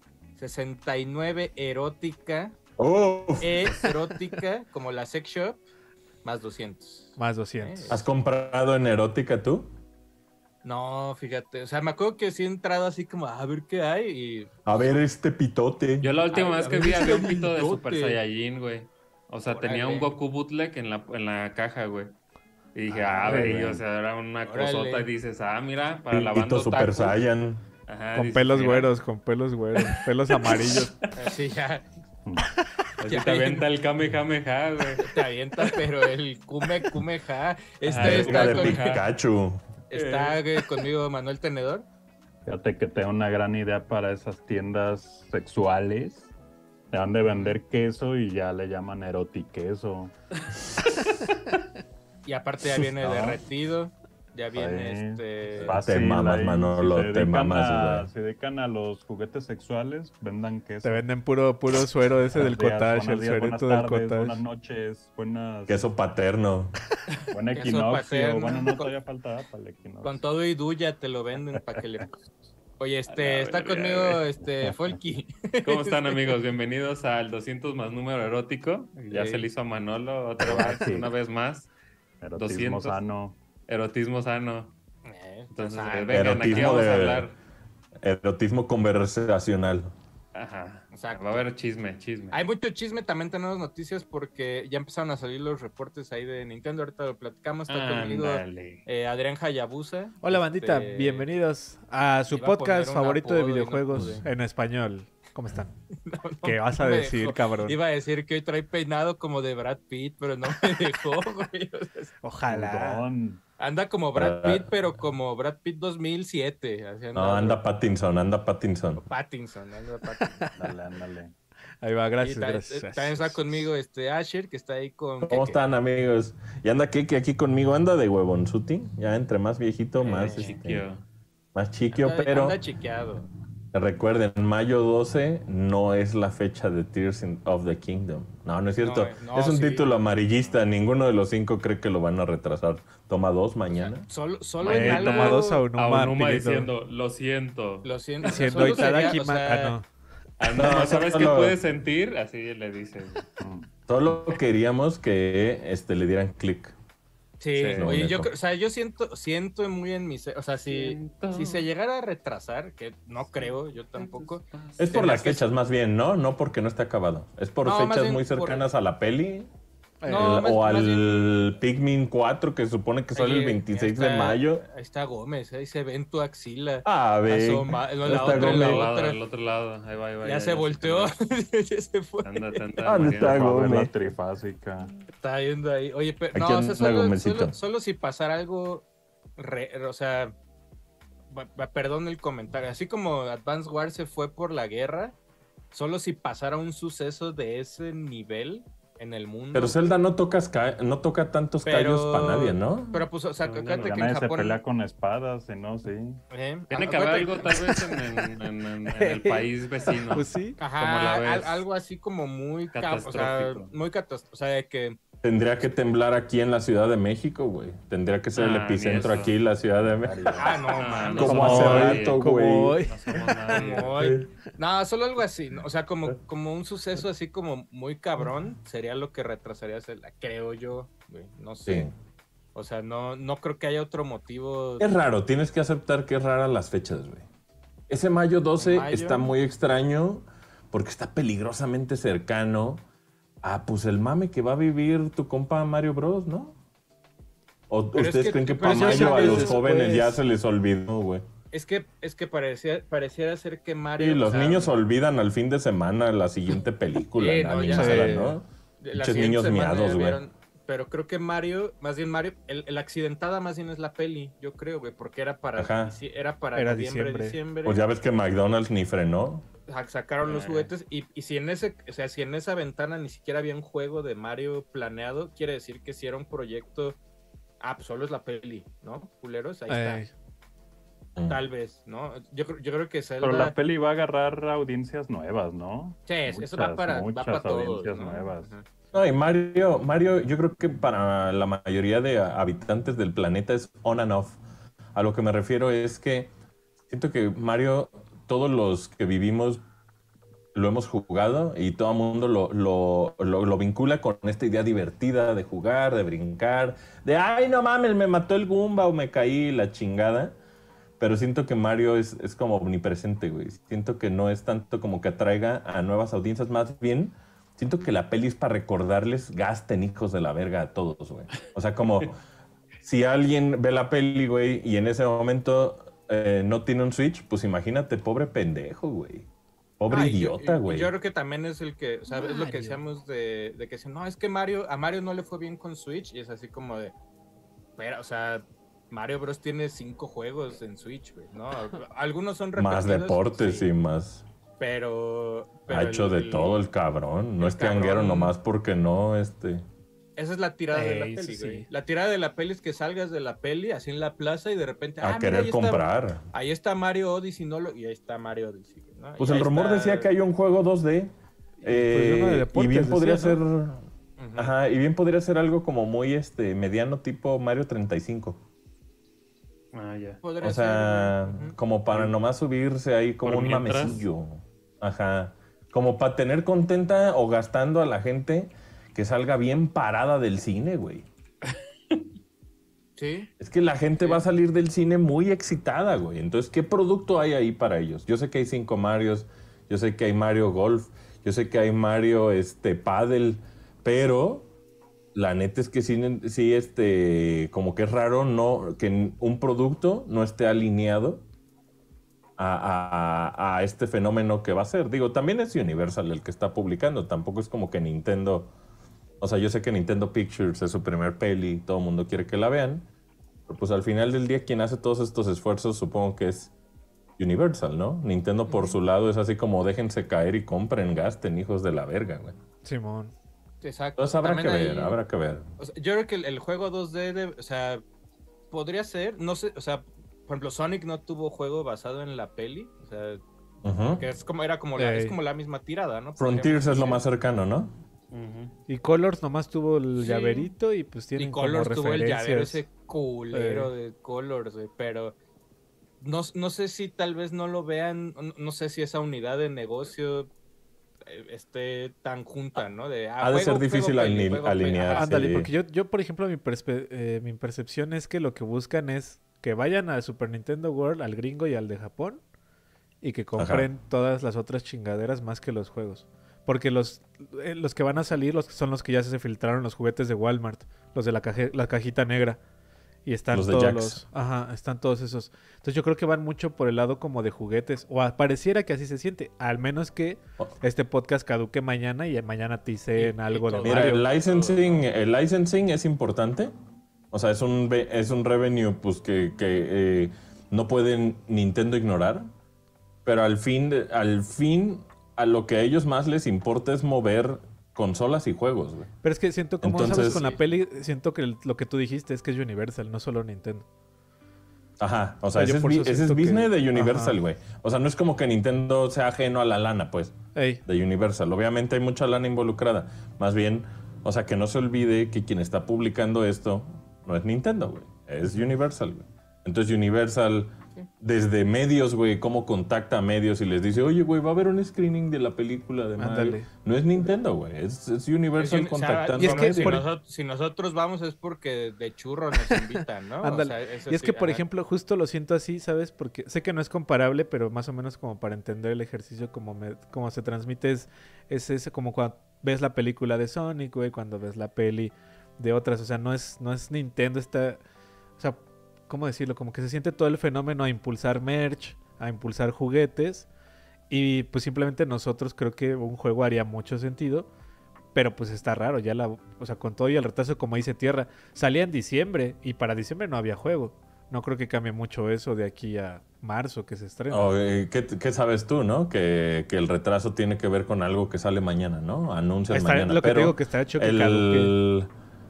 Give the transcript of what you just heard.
69 erótica, e Oh, erótica, como la sex shop, más Eh, 200. Más 200. ¿has comprado en erótica tú? No, fíjate, o sea, me acuerdo que sí he entrado así como a ver qué hay y A ver este pitote. Yo la última Ay, vez a que ver, vi había un este pito de bigote. Super Saiyajin, güey. O sea, tenía un Órale. Goku bootleg en la, en la caja, güey. Y dije, ah, Órale. güey, o sea, era una Órale. cosota. Y dices, ah, mira, para la banda Pito Super Saiyan. Ah, Con pelos güeros, con pelos güeros, pelos amarillos. así ya Así pues, te avienta el Kamehameha, güey. te avienta, pero el kume kumeja. Ah, Está, el este Verga está, de con- Pikachu. está eh, conmigo Manuel Tenedor. Fíjate que tengo una gran idea para esas tiendas sexuales. Le han de vender queso y ya le llaman erotiqueso. Y aparte ya viene Ah. derretido. Ya viene Ahí. este. Fácil, Te mamas, ahí, Manolo, si se te dedican mamas, a- güey. Se dedican a los juguetes sexuales, vendan queso. Te venden puro, puro suero ese del Buenos días, cottage, buenos el días, buenas suerito del tardes, Buenas cottage. noches, buenas, Queso paterno. buen queso equinoccio. paterno. Bueno, no Con- todavía faltaba para el equinoccio. Con todo y duya te lo venden para que le. Oye, este, la está verga, conmigo güey. este Folky. ¿Cómo están, amigos? Bienvenidos al 200 más número erótico. Ya Sí. se le hizo a Manolo otra vez, Sí. una vez más. Erotismo 200. sano. Erotismo sano. Eh, Entonces, sano, eh, vengan, aquí erotismo vamos a de- hablar. Erotismo conversacional. Ajá. Exacto. Va a haber chisme, chisme. Hay mucho chisme, también tenemos noticias porque ya empezaron a salir los reportes ahí de Nintendo. Ahorita lo platicamos. Está conmigo Ándale. eh, Adrián Hayabusa. Hola Este, bandita, bienvenidos a su iba a poner podcast un favorito de apodo y no videojuegos pude. en español. ¿Cómo están? no, no, ¿Qué vas no a me decir, dejó. cabrón? Iba a decir que hoy trae peinado como de Brad Pitt, pero no me dejó, güey. O sea, Ojalá. Perdón. Anda como Brad Ah. Pitt, pero como Brad Pitt 2007. así No, anda Pattinson, anda Pattinson. Pattinson. anda Pattinson. Dale, ándale. Ahí va, Y gracias, ta- gracias. ta- También está conmigo este Asher, que está ahí con... ¿Cómo Keke. están, amigos? Y anda Keke aquí conmigo, anda de huevonzuti. Ya entre más Eh, viejito, más, este, Chiquio. más chiquio, Anda- pero Anda chiqueado. recuerden, mayo 12 no es la fecha de Tears in- of the Kingdom. No, no es cierto. No, no, es un sí. título amarillista, ninguno de los cinco cree que lo van a retrasar. Toma dos mañana. Solo, solo Güey, en algo... toma dos a Unuma, A Unuma Pinito. diciendo, lo siento. Lo siento. o sea, Diciendo solo Itadaki sería, o sea, Ah, no. Ah, no, No, ¿Sabes solo- qué puedes sentir? Así le dices. Mm. Solo queríamos que este, le dieran clic. Sí, Sí, no, oye, yo, neta. creo- o sea, yo siento, siento muy en mi... ser- O sea, si, Siento. si se llegara a retrasar, que no creo, yo tampoco... Es por Tenía las que fechas más bien, ¿no? No porque no esté acabado. Es por No, más fechas bien muy por- cercanas a la peli No, el- más- o más al Pikmin 4 que supone que sale Oye, el 26 ahí de está- mayo. Ah, Ahí está Gómez, ahí se ve en tu axila. A ver. Asoma- no, la está otra, Al la Gómez. lado, otra. al otro lado. Ahí va, ahí va. ya se volteó. ya se fue. Anda, anda, Ah, no está Por anda. favor, Gómez. la trifásica. Está viendo ahí. Oye, pero Aquí no, o sea, anda solo, Gomezito. solo, solo si pasara algo. re- o sea, va- va- perdón el comentario. Así como Advance War se fue por la guerra, solo si pasara un suceso de ese nivel en el mundo. Pero Zelda no toca, esca- no toca tantos callos Pero- para nadie, ¿no? Pero, pues, o sea, No, no, acuérdate no, Ya que en nadie se pelea Japón. con espadas, si no, sí. ¿eh? Tiene que haber Acuérdate- algo tal vez en, en- en- en- en el país vecino. Pues sí. Ajá, ¿Cómo la ves? al- algo así como muy cap- o sea, Catastrófico. muy catastrófico, o sea, de que Tendría que temblar aquí en la Ciudad de México, güey. Tendría que ser Ah, el ni epicentro eso. aquí en la Ciudad de México. ah, no, Ah, mames. no Como somos hace nadie, rato, Como güey. hoy. No somos nadie. Como hoy. No, solo algo así, ¿no? o sea, como, como un suceso así como muy cabrón sería lo que retrasaría Zelda, creo yo, güey, no sé. Sí. O sea, no, no creo que haya otro motivo. Es raro, tienes que aceptar que es rara las fechas, güey. Ese mayo 12 Mayo. está muy extraño porque está peligrosamente cercano a pues el mame que va a vivir tu compa Mario Bros, ¿no? ¿O Pero es ustedes que- creen que pero para es que mayo a sabes los después. jóvenes pues, ya se les olvidó, güey? Es que, es que parecía, pareciera ser que Mario. Y o los sea, niños olvidan al fin de semana la siguiente película, Sí, la no, ya animada, sé. ¿no? la pinches siguiente niños semana ya miados, güey. vieron- Pero creo que Mario, más bien Mario, el, el accidentada más bien es la peli, yo creo, güey, porque era para, Ajá. dici- era para Era noviembre, diciembre. diciembre. Pues ya ves que McDonald's ni frenó. ja- sacaron los Ah. juguetes y, y si en ese, o sea, si en esa ventana ni siquiera había un juego de Mario planeado, quiere decir que si era un proyecto, ah, pues solo es la peli, ¿no? Culeros, ahí Ay, Eh. está. Tal vez, ¿no? Yo, creo- yo creo que Zelda, Pero la peli va a agarrar audiencias nuevas, ¿no? Sí, eso va muchas, para, va muchas para todos, audiencias ¿no? nuevas. Ajá. No, y Mario, Mario, yo creo que para la mayoría de habitantes del planeta es on and off. A lo que me refiero es que siento que Mario, todos los que vivimos lo hemos jugado y todo el mundo lo, lo- lo- lo vincula con esta idea divertida de jugar, de brincar, de ay, no mames, me mató el Goomba o me caí la chingada. Pero siento que Mario es, es como omnipresente, güey. Siento que no es tanto como que atraiga a nuevas audiencias, más bien siento que la peli es para recordarles gasten hijos de la verga a todos, güey. O sea, como si alguien ve la peli, güey, y en ese momento eh, no tiene un Switch, pues imagínate, pobre pendejo, güey. Pobre Ah, y yo- idiota, y- y güey. Yo creo que también es el que, o sea, es lo que Mario. decíamos de, de que si no, es que Mario, a Mario no le fue bien con Switch y es así como de, pero, o sea, Mario Bros tiene cinco juegos en Switch, güey, ¿no? Algunos son Más repetidos, deportes sí, y más. pero, pero Ha hecho de el- todo el cabrón. No el es canguero cabrón- nomás porque no, este. Esa es la tirada de la Ey, peli, sí, güey. sí. La tirada de la peli es que salgas de la peli así en la plaza y de repente A "Ah, mira, querer ahí está- comprar. ahí está Mario Odyssey, no lo, y ahí está Mario Odyssey, güey, ¿no? Pues Y el ahí rumor está- decía que hay un juego 2D. eh, uno de y deportes, bien podría decía, ser. ¿no? Ujú. Ajá, y bien podría ser algo como muy este mediano tipo Mario 35. Ah, ya. Podría O sea, ser, güey. Ujú. como para nomás subirse ahí como Por un mientras. mamecillo. Ajá. Como para tener contenta o gastando a la gente que salga bien parada del cine, güey. Sí. Es que la gente va a salir del cine muy excitada, güey. Entonces, ¿qué producto hay ahí para ellos? Yo sé que hay cinco Marios, yo sé que hay Mario Golf, yo sé que hay Mario este, Paddle, pero la neta es que sí, sí, este, como que es raro no, que un producto no esté alineado a, a- a este fenómeno que va a ser. Digo, también es Universal el que está publicando, tampoco es como que Nintendo... O sea, yo sé que Nintendo Pictures es su primer peli, todo el mundo quiere que la vean, pero pues al final del día quien hace todos estos esfuerzos supongo que es Universal, ¿no? Nintendo por su lado es así como déjense caer y compren, gasten, hijos de la verga, güey. Simón. Exacto. Entonces Pues habrá También que ahí- ver, habrá que ver. o sea, yo creo que el, el juego 2D, de- o sea, podría ser, no sé, o sea, por ejemplo, Sonic no tuvo juego basado en la peli, o sea, Ujú. que es como, era como la, es Ey. como la misma tirada, ¿no? Frontiers Podríamos es lo decir. más cercano, ¿no? Ujú. Y Colors nomás tuvo el Sí. llaverito y pues tiene Y como Colors tuvo el llavero referencias. ese culero de Colors, güey, pero no, no sé si tal vez no lo vean, no, no sé si esa unidad de negocio eh, esté tan junta, ¿no? De, ah, Ha de juego, ser juego, difícil peli, aline- juego, peli. alinear, Ajá. Ándale, Sí. porque yo, yo, por ejemplo, mi, perspe- eh, mi percepción es que lo que buscan es que vayan al Super Nintendo World, al gringo y al de Japón, y que compren todas las otras chingaderas más que los juegos. Porque los, eh, los que van a salir los, son los que ya se filtraron los juguetes de Walmart, los de la, caje- la cajita negra. Y están Los de todos Jax. los. Ajá, están todos esos. Entonces yo creo que van mucho por el lado como de juguetes. O a- pareciera que así se siente. Al menos que Oh. este podcast caduque mañana y mañana te Y- y algo de todo. Mira, Mario. el licensing, el licensing es importante. O sea, es un, ve- es un revenue pues, que, que, eh, no puede Nintendo ignorar. Pero al fin, de- al fin, a lo que a ellos más les importa es mover consolas y juegos, güey. Pero es que siento como, sabes, Entonces- con la peli, siento que el- lo que tú dijiste es que es Universal, no solo Nintendo. Ajá, o sea, O sea, yo ese es, por bi- eso ese es siento que- business de Universal, Ajá. güey. O sea, no es como que Nintendo sea ajeno a la lana, pues. Ey, de Universal. Obviamente hay mucha lana involucrada. Más bien, o sea, que no se olvide que quien está publicando esto no es Nintendo, güey. Es Universal, güey. Entonces Universal, desde medios, güey, cómo contacta a medios y les dice, oye, güey, va a haber un screening de la película de Mario. Ándale. No es Nintendo, güey. Es, es Es un- Universal o sea, contactando y es a que medios. si, nosot- si nosotros vamos es porque de churro nos invitan, ¿no? O ándale. sea, eso y es sí, que, por ajá. ejemplo, justo lo siento así, ¿sabes? Porque sé que no es comparable, pero más o menos como para entender el ejercicio, como, me- como se transmite, es, es ese como cuando ves la película de Sonic, güey, cuando ves la peli de otras. O sea, no es, no es Nintendo, está. O sea, ¿cómo decirlo? Como que se siente todo el fenómeno a impulsar merch, a impulsar juguetes. Y pues simplemente nosotros creo que un juego haría mucho sentido. Pero pues está raro, ya la. O sea, con todo y el retraso, como dice Tierra, salía en diciembre y para diciembre no había juego. No creo que cambie mucho eso de aquí a marzo que se estrena. Oh, eh, ¿qué, qué sabes tú, no? Que, que el retraso tiene que ver con algo que sale mañana, ¿no? Anuncian Está- mañana. lo que te pero- digo que está hecho que el, caduque.